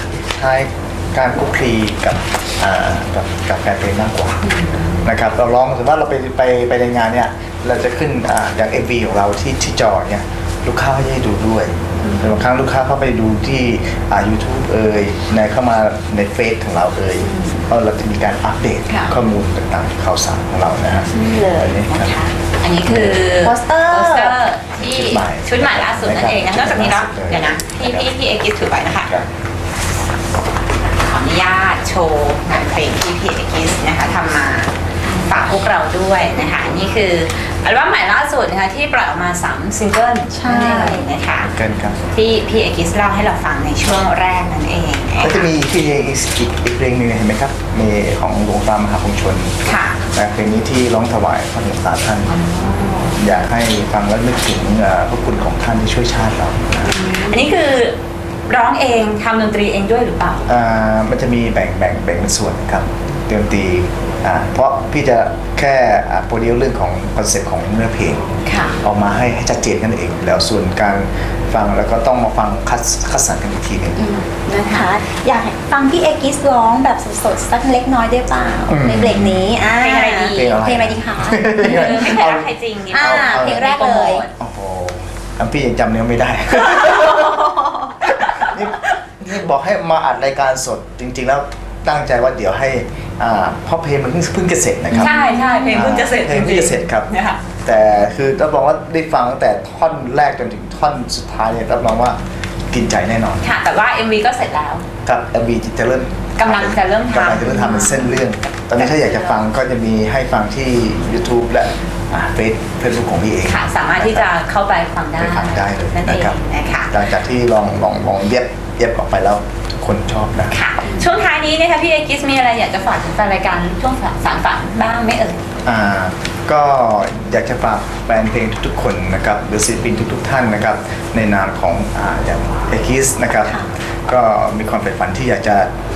ใช้ การคลุกคลีกับอ่ากับกับแฟนเพลงมากกว่านะครับเราลองสมมติว่าเราไปไปไปในงานเนี่ยเราจะขึ้นอ่าอย่าง MV ของเราที่ที่จอเนี่ยลูกค้าเขาจะได้ดูด้วยแต่บางครั้งลูกค้าเข้าไปดูที่อ่า YouTube เอ่ยในเข้ามาในเฟซของเราเอ่ยเพราะเราจะมีการอัปเดตค่ะข้อมูลต่างๆข่าวสารของเรานะฮะนี่เลยอันนี้ครับนะคะอันนี้คือโปสเตอร์โปสเตอร์ที่ชุดใหม่ชุดใหม่ล่าสุดนั่นเองนะนอกจากนี้เนาะชุดใหม่เดี๋ยวนะพี่พี่พี่เอ็กซ์ถือไว้นะคะครับขออนุ ญาตโชว์งานเพลงที่พี่เอ็กซ์นะคะทำมาฝากพวกเราด้วยนะคะอันนี่คืออัลบั้มใหม่ล่าสุดนะคะที่ปล่อยออกมา 3 ซิงเกิลใช่นั่นเองนะคะเกินครับที่พี่เอ็กซ์เล่าให้เราฟังในช่วงแรกนั่นเองนแล้วจะมีที่อีกอีกอีกเพลงหนึ่งเห็นไหมครับ มีของหลวงตามหาพงชนค่ะนะเพลงนี้ที่ร้องถวายพระหลวงตาท่าน อยากให้ฟังแล้วนึกถึงเอ่อพระคุณของท่านที่ช่วยชาติเรานะอันนี้คือ ร้องเองทำดนตรีเองด้วยหรือเปล่า อ่ามันจะมีแบ่งแบ่งแบ่งเป็นส่วนนะครับดนตรีอ่าเพราะพี่จะแค่โปรดิวเรื่องของคอนเซ็ปต์ของเนื้อเพลงค่ะออกมาให้ให้ชัดเจนกันเอง แล้วส่วนการฟังแล้วก็ต้องมาฟังคัดคัดสรรกันอีกทีหนึงนะคะ อยากให้ฟังพี่เอกิสร้องแบบสดๆสักเล็กน้อยได้เปล่าอืมในเบรกนี้อ่าเพลงอะไรดี เพลงอะไรเพลงอะไรดีคะเพลงอะไรคือไม่เคยรักใครจริงนี่ อ่าเอา เพลงแรกเลย โอ้โหอันพี่ยังจำเนื้อไม่ได้นี่ นี่บอกให้มาอัดรายการสดจริง ๆ แล้วตั้งใจว่าเดี๋ยวให้อ่าเพราะเพลงมันเพิ่งเพิ่งจะเสร็จนะครับใช่ใช่เพลงเพิ่งจะเสร็จเพลงเพิ่งจะเสร็จครับนะคะแต่คือรับรองว่าได้ฟังตั้งแต่ท่อนแรกจนถึงท่อนสุดท้ายเนี่ยรับรองว่ากินใจแน่นอนค่ะ แต่ว่า MV ก็เสร็จแล้ว ครับ MV จะเริ่มกำลังจะเริ่มทำ กำลังจะเริ่มทำเป็นเส้นเรื่อง ตอนนี้ถ้าอยากจะฟังก็จะมีให้ฟังที่ YouTube และเฟซเฟซบุ๊กของพี่เองค่ะ สามารถที่จะเข้าไปฟังได้ไปฟังได้เลยนั่นเอนะงครับนะคะ หลังจากที่ลองลองลองเย็บ เย็บออกไปแล้วทุกคนชอบนะ ค่ะ ช่วงท้ายนี้นะคะพี่เอกิสมีอะไรอยากจะฝากถึงแฟนรายการช่วงสารฝันบ้างไหม่เอ่ย อ่าก็อยากจะฝากแฟนเพลงทุกๆคนนะครับหรือศิลปินทุกๆท่านนะครับ ในนามของอ่าอย่างเอคิสนะครับค่ะก็มีความใฝ่ฝันที่อยากจะ